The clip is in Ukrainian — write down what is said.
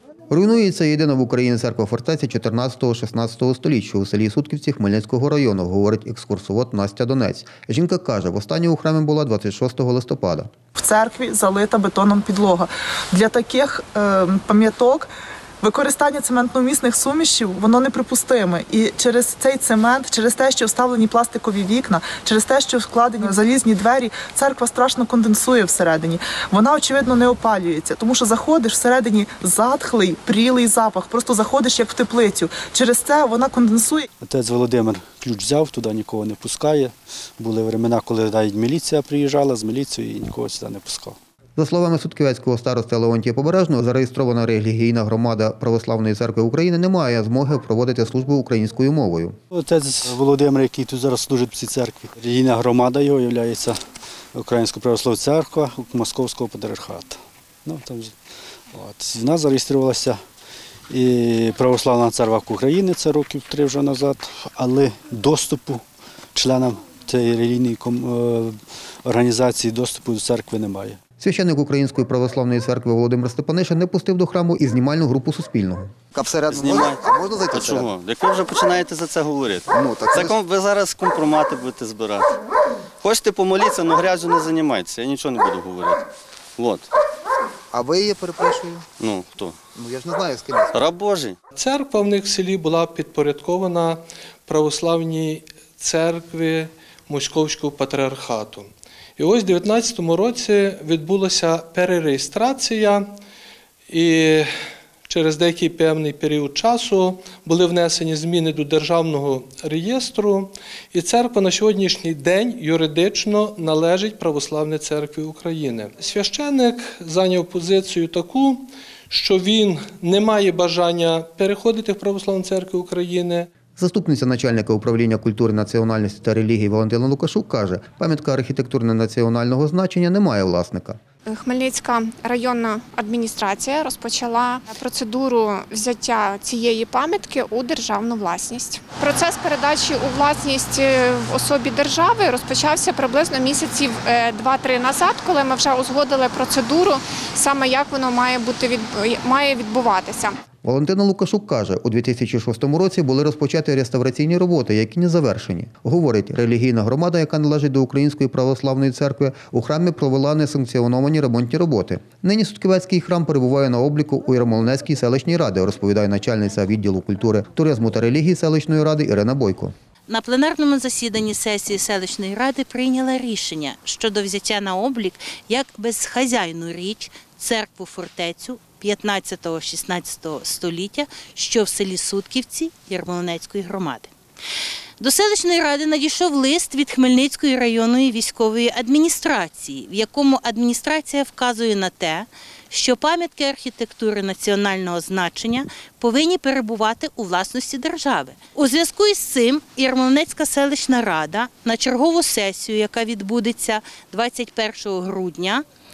Руйнується єдина в Україні церква фортеця 14-16 століття у селі Сутківці Хмельницького району, говорить екскурсовод Настя Донець. Жінка каже, востаннє у храмі була 26 листопада. В церкві залита бетоном підлога. Для таких е, пам'яток використання цементно-місних сумішів воно неприпустиме. І через цей цемент, через те, що вставлені пластикові вікна, через те, що вкладені в залізні двері, церква страшно конденсує всередині. Вона очевидно не опалюється, тому що заходиш всередині затхлий, прілий запах. Просто заходиш як в теплицю. Через це вона конденсує. Отець Володимир ключ взяв, туди нікого не пускає. Були времена, коли навіть міліція приїжджала з міліцією і нікого сюди не пускав. За словами Сутківецького староста Леонтія Побережного, зареєстрована релігійна громада Православної церкви України не має змоги проводити службу українською мовою. Отець Володимир, який тут зараз служить в цій церкві, релігійна громада його є Українська православна церква Московського патріархату. Ну, там, от. В нас зареєструвалася і Православна церква України, це років три вже назад, але доступу членам цієї релігійної е, організації доступу до церкви немає. Священник Української православної церкви Володимир Степанишин не пустив до храму і знімальну групу Суспільного. А всередину Знімайте. можна, можна зайти А чого? Як ви вже починаєте за це говорити? Ну, так це ви- ком- ви зараз компромати будете збирати. Хочете помолитися, але грязю не займайтеся, я нічого не буду говорити. От, А ви є, перепрошую? ну хто? Ну я ж не знаю, з ким. Раб Божий. Церква в них в селі була підпорядкована православній церкві Московського патріархату. І ось у 19-му році відбулася перереєстрація, і через деякий певний період часу були внесені зміни до державного реєстру, і церква на сьогоднішній день юридично належить Православній церкві України. Священник зайняв позицію таку, що він не має бажання переходити в Православну церкву України. Заступниця начальника управління культури, національності та релігії Валентина Лукашук каже, пам'ятка архітектурно-національного значення не має власника. Хмельницька районна адміністрація розпочала процедуру взяття цієї пам'ятки у державну власність. Процес передачі у власність е, в особі держави розпочався приблизно місяців е, 2-3 назад, коли ми вже узгодили процедуру, саме як воно має бути має відбуватися. Валентина Лукашук каже, у 2006 році були розпочаті реставраційні роботи, які не завершені. Говорить, релігійна громада, яка належить до Української православної церкви, у храмі провела несанкціоновані ремонтні роботи. Нині Сутківецький храм перебуває на обліку у Ярмолинецькій селищній раді, розповідає начальниця відділу культури, туризму та релігії селищної ради Ірина Бойко. На пленарному засіданні сесії селищної ради прийняла рішення щодо взяття на облік як безхазяйну річ церкву фортецю 15-16 століття, що в селі Сутківці Ярмолинецької громади. До селищної ради надійшов лист від Хмельницької районної військової адміністрації, в якому адміністрація вказує на те, що пам'ятки архітектури національного значення повинні перебувати у власності держави. У зв'язку із цим Ярмолинецька селищна рада на чергову сесію, яка відбудеться 21 грудня,